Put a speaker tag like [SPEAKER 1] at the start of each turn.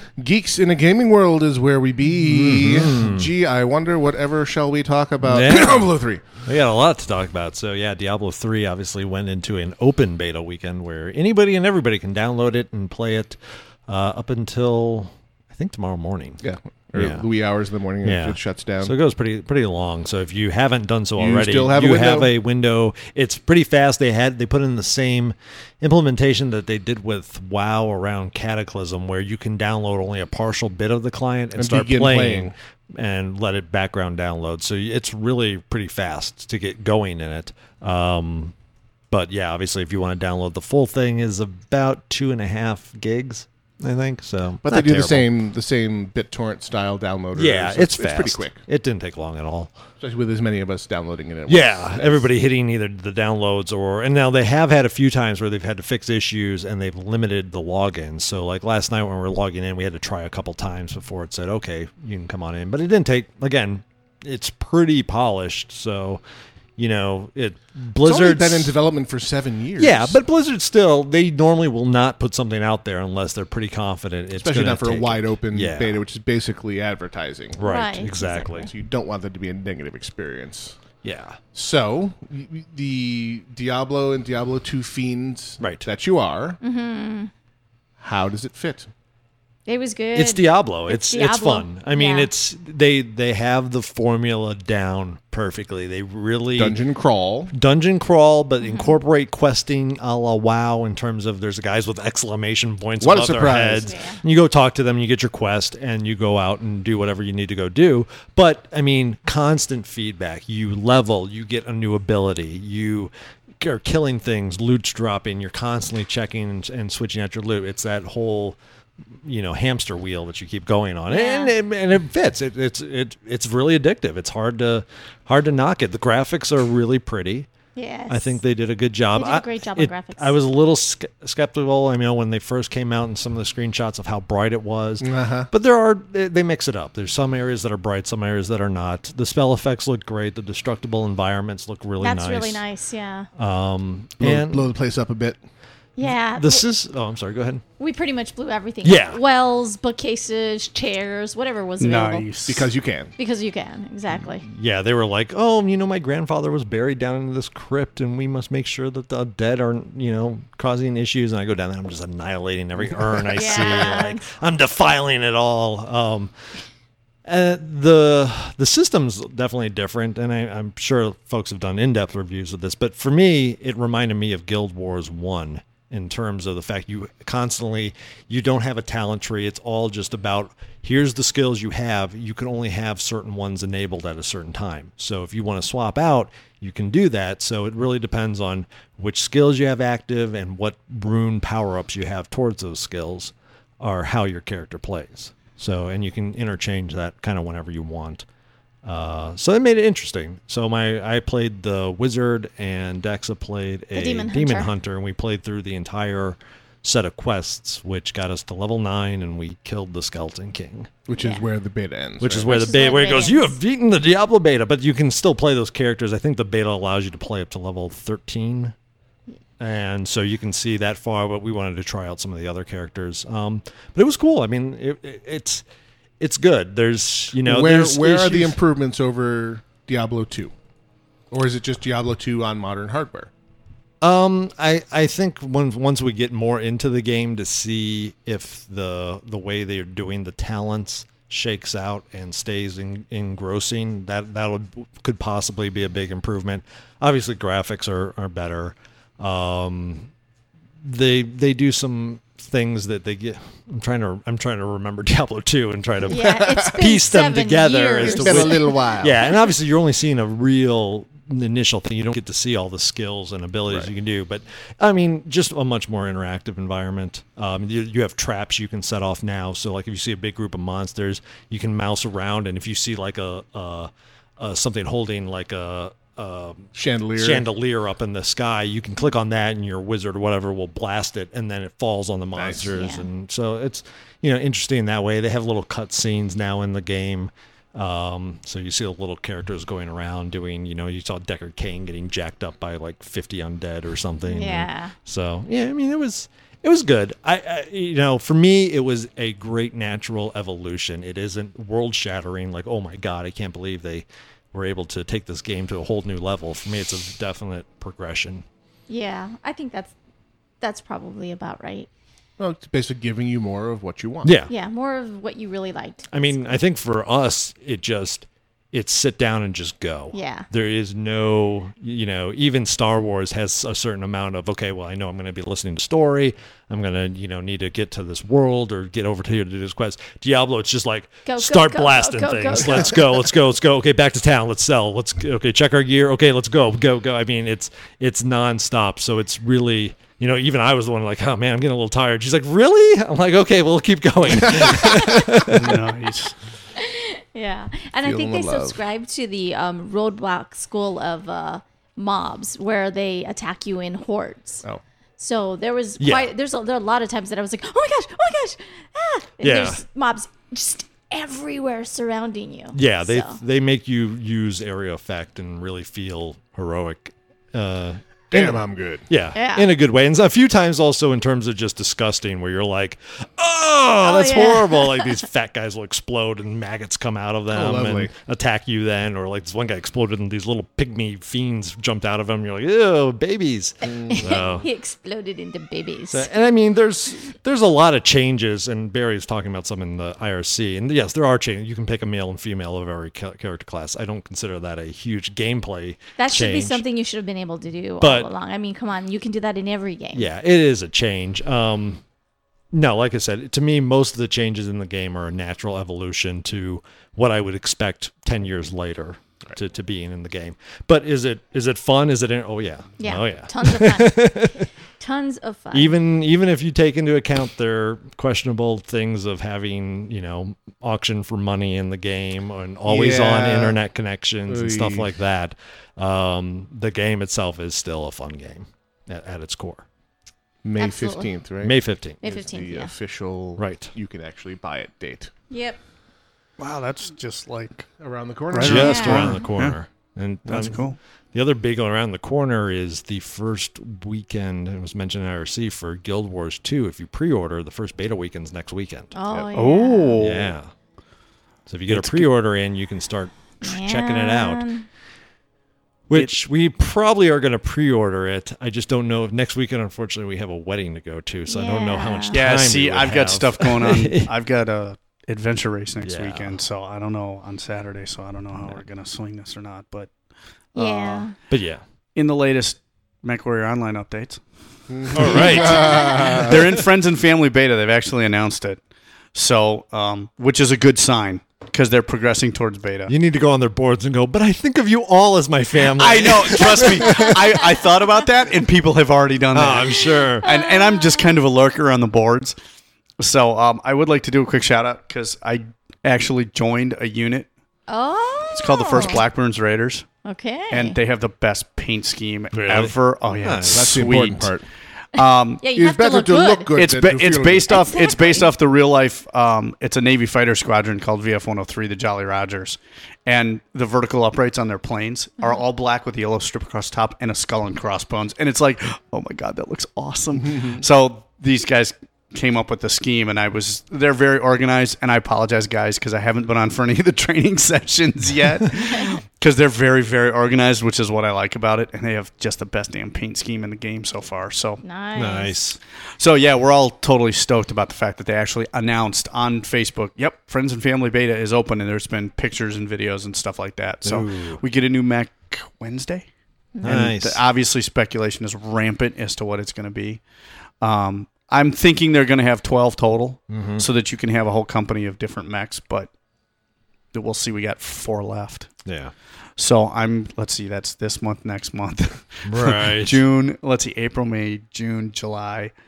[SPEAKER 1] Geeks in a Gaming World is where we be. Gee, I wonder whatever shall we talk about?
[SPEAKER 2] Mm-hmm. Yeah.
[SPEAKER 1] Diablo 3.
[SPEAKER 2] We got a lot to talk about. So yeah, Diablo 3 obviously went into an open beta weekend where anybody and everybody can download it and play it uh, up until I think tomorrow morning.
[SPEAKER 1] Yeah. Or
[SPEAKER 2] Yeah.
[SPEAKER 1] wee hours in the morning,
[SPEAKER 2] Yeah.
[SPEAKER 1] it shuts down.
[SPEAKER 2] So it goes pretty pretty long. So if you haven't done so
[SPEAKER 1] You
[SPEAKER 2] already,
[SPEAKER 1] still have a
[SPEAKER 2] you
[SPEAKER 1] window.
[SPEAKER 2] have a window. It's pretty fast. They had they put in the same implementation that they did with WoW around Cataclysm, where you can download only a partial bit of the client and,
[SPEAKER 1] And
[SPEAKER 2] start
[SPEAKER 1] begin
[SPEAKER 2] playing,
[SPEAKER 1] playing.
[SPEAKER 2] and let it background download. So it's really pretty fast to get going in it. Um, but yeah, obviously, if you want to download the full thing, is about two and a half gigs, I think. So,
[SPEAKER 1] but they
[SPEAKER 2] not
[SPEAKER 1] do the
[SPEAKER 2] terrible.
[SPEAKER 1] same the same BitTorrent style downloader.
[SPEAKER 2] Yeah,
[SPEAKER 1] So
[SPEAKER 2] it's fast.
[SPEAKER 1] it's pretty quick,
[SPEAKER 2] It didn't take long at all.
[SPEAKER 1] especially with as many of us downloading it. At once.
[SPEAKER 2] Yeah, everybody hitting either the downloads or and now they have had a few times where they've had to fix issues and they've limited the login. So like last night when we were logging in, we had to try a couple times before it said, "Okay, you can come on in." But it didn't take again, it's pretty polished, so you know, it
[SPEAKER 1] It's only
[SPEAKER 2] Blizzard
[SPEAKER 1] been in development for seven years.
[SPEAKER 2] Yeah, but Blizzard still they normally will not put something out there unless they're pretty confident it's
[SPEAKER 1] especially
[SPEAKER 2] gonna
[SPEAKER 1] not for a
[SPEAKER 2] take
[SPEAKER 1] wide
[SPEAKER 2] it.
[SPEAKER 1] open
[SPEAKER 2] Yeah.
[SPEAKER 1] beta, which is basically advertising.
[SPEAKER 2] Right,
[SPEAKER 3] Right,
[SPEAKER 2] exactly.
[SPEAKER 1] So you don't want that to be a negative experience.
[SPEAKER 2] Yeah.
[SPEAKER 1] So y- y- the Diablo and Diablo two fiends
[SPEAKER 2] Right.
[SPEAKER 1] that you are, how does it fit?
[SPEAKER 3] Mm-hmm. It was good.
[SPEAKER 2] It's Diablo. It's it's,
[SPEAKER 3] Diablo.
[SPEAKER 2] fun. I mean,
[SPEAKER 3] Yeah.
[SPEAKER 2] it's they they have the formula down perfectly. They really
[SPEAKER 1] Dungeon crawl.
[SPEAKER 2] dungeon crawl, but incorporate questing a la WoW in terms of there's guys with exclamation points
[SPEAKER 1] What a
[SPEAKER 2] above their
[SPEAKER 1] surprise.
[SPEAKER 2] heads. And you go talk to them, you get your quest, and you go out and do whatever you need to go do. But I mean, constant feedback. You level, you get a new ability, you are killing things, loot's dropping, you're constantly checking and, and switching out your loot. It's that whole you know hamster wheel that you keep going on and it, and it fits it, it's it, it's really addictive it's hard to hard to knock it the graphics are really pretty
[SPEAKER 3] Yes.
[SPEAKER 2] I think they did a good job.
[SPEAKER 3] They did a
[SPEAKER 2] I-
[SPEAKER 3] great job on
[SPEAKER 2] it-
[SPEAKER 3] graphics.
[SPEAKER 2] I was a little ske- skeptical. I mean, when they first came out and some of the screenshots of how bright it was.
[SPEAKER 3] Uh-huh.
[SPEAKER 2] But there are they they mix it up. There's some areas that are bright, some areas that are not. The spell effects look great. The destructible environments look really
[SPEAKER 3] that's
[SPEAKER 2] nice.
[SPEAKER 3] really nice. Yeah.
[SPEAKER 2] Um,
[SPEAKER 1] Blow,
[SPEAKER 2] and
[SPEAKER 1] blow the place up a bit.
[SPEAKER 3] yeah.
[SPEAKER 2] this is. Oh, I'm sorry. Go ahead.
[SPEAKER 3] we pretty much blew everything.
[SPEAKER 2] Yeah.
[SPEAKER 3] up. Wells, bookcases, chairs, whatever was available.
[SPEAKER 4] Nice.
[SPEAKER 1] Because you can.
[SPEAKER 3] Because you can exactly.
[SPEAKER 2] Yeah, they were like, "Oh, you know, my grandfather was buried down in this crypt, and we must make sure that the dead aren't, you know, causing issues." And I go down there, I'm just annihilating every urn I
[SPEAKER 3] Yeah.
[SPEAKER 2] see, like I'm defiling it all. Um, uh, the the system's definitely different, and I, I'm sure folks have done in depth reviews of this. But for me, it reminded me of Guild Wars One in terms of the fact you constantly you don't have a talent tree. It's all just about here's the skills you have. You can only have certain ones enabled at a certain time. So if you want to swap out, you can do that. So it really depends on which skills you have active and what rune power ups you have towards those skills. are how your character plays. So, and you can interchange that kind of whenever you want. Uh, so that made it interesting. So my I played the wizard and Daxa played
[SPEAKER 3] The
[SPEAKER 2] a
[SPEAKER 3] demon hunter.
[SPEAKER 2] and we played through the entire set of quests, which got us to level nine, and we killed the skeleton king.
[SPEAKER 1] Which is where the bit ends.
[SPEAKER 2] Which
[SPEAKER 1] right?
[SPEAKER 2] is where the beta, where it goes, you have beaten the Diablo beta, but you can still play those characters. I think the beta allows you to play up to level 13. And so you can see that far, but we wanted to try out some of the other characters. Um, but it was cool. I mean, it, it, it's it's good. There's, you know,
[SPEAKER 1] where
[SPEAKER 2] there's
[SPEAKER 1] where are the
[SPEAKER 2] issues.
[SPEAKER 1] improvements over Diablo two, or is it just Diablo two on modern hardware?
[SPEAKER 2] Um, I, I think when, once we get more into the game to see if the the way they're doing the talents shakes out and stays en- engrossing, that that would, could possibly be a big improvement. Obviously, graphics are are better. Um, they they do some things that they get. I'm trying to I'm trying to remember Diablo two and try to
[SPEAKER 3] Yeah, it's been
[SPEAKER 2] piece them
[SPEAKER 3] seven
[SPEAKER 2] together.
[SPEAKER 3] years.
[SPEAKER 2] as to
[SPEAKER 3] It's been a
[SPEAKER 2] which-
[SPEAKER 3] little while.
[SPEAKER 2] Yeah, and obviously you're only seeing a real initial thing. You don't get to see all the skills and abilities you can do. But I mean, just a much more interactive environment. Um, you, you have traps you can set off now. So like if you see a big group of monsters, you can mouse around, and if you see like a, a, a something holding like a, a
[SPEAKER 1] Chandelier.
[SPEAKER 2] chandelier up in the sky, you can click on that, and your wizard or whatever will blast it, and then it falls on the monsters. And so it's you know interesting that way. They have little cut scenes now in the game. Um, so you see the little characters going around doing, you know, you saw Deckard Kane getting jacked up by like 50 undead or something. And
[SPEAKER 3] Yeah.
[SPEAKER 2] so, yeah, I mean, it was, it was good. I, I, you know, for me, it was a great natural evolution. It isn't world shattering. Like, oh my God, I can't believe they were able to take this game to a whole new level. For me, it's a definite progression.
[SPEAKER 3] Yeah, I think that's that's probably about right.
[SPEAKER 1] Well, it's basically giving you more of what you want.
[SPEAKER 2] Yeah.
[SPEAKER 3] Yeah, more of what you really liked.
[SPEAKER 2] I mean, I think for us, it just it's sit down and just go.
[SPEAKER 3] Yeah.
[SPEAKER 2] There is no, you know, even Star Wars has a certain amount of okay. Well, I know I'm going to be listening to story. I'm going to, you know, need to get to this world or get over to here to do this quest. Diablo, it's just like
[SPEAKER 3] Go, go,
[SPEAKER 2] start
[SPEAKER 3] go, go,
[SPEAKER 2] blasting
[SPEAKER 3] go, go,
[SPEAKER 2] things.
[SPEAKER 3] go.
[SPEAKER 2] Let's go. Let's go. Let's go. Okay, back to town. Let's sell. Let's okay. Check our gear. Okay, let's go. Go go. I mean, it's it's nonstop. So it's really. You know, even I was the one like, oh man, I'm getting a little tired. She's like, really? I'm like, okay, well, keep going.
[SPEAKER 4] Nice.
[SPEAKER 3] Yeah, and I think
[SPEAKER 1] Feeling the
[SPEAKER 3] they
[SPEAKER 1] love.
[SPEAKER 3] subscribe to the um, roadblock school of uh, mobs where they attack you in hordes.
[SPEAKER 1] Oh.
[SPEAKER 3] So there was
[SPEAKER 2] Yeah.
[SPEAKER 3] quite there's a, there are a lot of times that I was like, oh my gosh, oh my gosh, ah! And
[SPEAKER 2] Yeah.
[SPEAKER 3] There's mobs just everywhere surrounding you.
[SPEAKER 2] Yeah, they
[SPEAKER 3] So,
[SPEAKER 2] they make you use area effect and really feel heroic. Uh,
[SPEAKER 1] Damn, I'm good.
[SPEAKER 2] yeah,
[SPEAKER 3] Yeah.
[SPEAKER 2] in a good way, and a few times also in terms of just disgusting, where you're like, "Oh,
[SPEAKER 3] Oh,
[SPEAKER 2] that's
[SPEAKER 3] yeah."
[SPEAKER 2] horrible!" Like these fat guys will explode and maggots come out of them
[SPEAKER 1] Oh, lovely.
[SPEAKER 2] and attack you. Then, or like this one guy exploded and these little pygmy fiends jumped out of him. You're like, "Ew, babies!" So-
[SPEAKER 3] he exploded into babies.
[SPEAKER 2] Uh, Mm, And I mean, there's there's a lot of changes, and Barry's talking about some in the IRC. And yes, there are changes. You can pick a male and female of every ca- character class. I don't consider that a huge gameplay.
[SPEAKER 3] that should be
[SPEAKER 2] change.
[SPEAKER 3] something you should have been able to do
[SPEAKER 2] But-
[SPEAKER 3] all along. I mean, come on, you can do that in every game.
[SPEAKER 2] Yeah, it is a change. Um, no, like I said, to me, most of the changes in the game are a natural evolution to what I would expect ten years later to, to being in the game. But is it is it fun? Is it? In, oh yeah.
[SPEAKER 3] Yeah.
[SPEAKER 2] Oh yeah.
[SPEAKER 3] Tons of fun. Tons of fun.
[SPEAKER 2] even even if you take into account their questionable things of having you know auction for money in the game and always on
[SPEAKER 1] Yeah.
[SPEAKER 2] internet connections and stuff
[SPEAKER 1] Oy.
[SPEAKER 2] like that um, the game itself is still a fun game at, at its core
[SPEAKER 1] May
[SPEAKER 3] Absolutely.
[SPEAKER 1] fifteenth, right?
[SPEAKER 2] may 15th
[SPEAKER 3] May
[SPEAKER 1] Is
[SPEAKER 3] 15th,
[SPEAKER 1] the
[SPEAKER 3] yeah.
[SPEAKER 1] official
[SPEAKER 2] Right.
[SPEAKER 1] You can actually buy it date
[SPEAKER 3] Yep.
[SPEAKER 4] Wow, that's just like
[SPEAKER 1] around the corner.
[SPEAKER 4] Right.
[SPEAKER 2] just
[SPEAKER 3] Yeah.
[SPEAKER 2] around the corner and
[SPEAKER 4] that's
[SPEAKER 2] um,
[SPEAKER 4] cool.
[SPEAKER 2] the other big one around the corner is the first weekend it was mentioned in irc for guild wars 2 if you pre-order the first beta weekends next weekend
[SPEAKER 3] Oh, yeah.
[SPEAKER 4] Oh,
[SPEAKER 2] Yeah. So if you get a pre-order in, you can start tr- checking it out.
[SPEAKER 3] Man.
[SPEAKER 2] Which we probably are going to pre-order it. I just don't know. Next weekend, unfortunately, we have a wedding to go to, so I don't know how much time.
[SPEAKER 4] yeah.
[SPEAKER 2] we
[SPEAKER 4] See,
[SPEAKER 2] would
[SPEAKER 4] I've
[SPEAKER 2] have.
[SPEAKER 4] got stuff going on. I've got a adventure race next
[SPEAKER 2] Yeah.
[SPEAKER 4] weekend, so I don't know on Saturday, so I don't know how we're gonna swing this or not. But uh,
[SPEAKER 3] Yeah.
[SPEAKER 2] But yeah.
[SPEAKER 4] in the latest MechWarrior Online updates,
[SPEAKER 2] All right.
[SPEAKER 4] Uh, they're in friends and family beta. They've actually announced it, so um, which is a good sign because they're progressing towards beta.
[SPEAKER 2] you need to go on their boards and go. But I think of you all as my family.
[SPEAKER 4] I know. Trust me. I, I thought about that, and people have already done
[SPEAKER 2] Oh,
[SPEAKER 4] that.
[SPEAKER 2] I'm sure.
[SPEAKER 4] and and I'm just kind of a lurker on the boards. So um, I would like to do a quick shout out because I actually joined a unit.
[SPEAKER 3] Oh.
[SPEAKER 4] It's called the First Blackburns Raiders.
[SPEAKER 3] Okay.
[SPEAKER 4] And they have the best paint scheme ever. Oh yeah,
[SPEAKER 1] Nice.
[SPEAKER 4] it's
[SPEAKER 1] That's the
[SPEAKER 4] sweet.
[SPEAKER 1] important part.
[SPEAKER 4] Um,
[SPEAKER 3] Yeah, you It's have to better look to good. look good
[SPEAKER 4] It's
[SPEAKER 1] than
[SPEAKER 4] ba-
[SPEAKER 1] to
[SPEAKER 4] it's
[SPEAKER 1] feel
[SPEAKER 4] based
[SPEAKER 1] good.
[SPEAKER 4] off it's based off the real life. Um, it's a Navy fighter squadron called VF 103, the Jolly Rogers, and the vertical uprights on their planes are
[SPEAKER 3] Mm-hmm.
[SPEAKER 4] all black with a yellow strip across top and a skull and crossbones. And it's like, oh my god, that looks awesome. so these guys came up with the scheme, and I was they're very organized. And I apologize, guys, because I haven't been on for any of the training sessions yet. because they're very very organized which is what i like about it and they have just the best damn paint scheme in the game so far so
[SPEAKER 3] Nice. Nice.
[SPEAKER 4] so yeah we're all totally stoked about the fact that they actually announced on facebook yep friends and family beta is open and there's been pictures and videos and stuff like that so
[SPEAKER 2] Ooh.
[SPEAKER 4] we get a new mac wednesday And
[SPEAKER 2] Nice.
[SPEAKER 4] the- obviously speculation is rampant as to what it's going to be um, i'm thinking they're going to have 12 total
[SPEAKER 2] Mhm.
[SPEAKER 4] so that you can have a whole company of different mechs but we'll see we got four left
[SPEAKER 2] Yeah.
[SPEAKER 4] so I'm let's see, that's this month, next month.
[SPEAKER 2] Right.
[SPEAKER 4] June, let's see, April, May, June, July.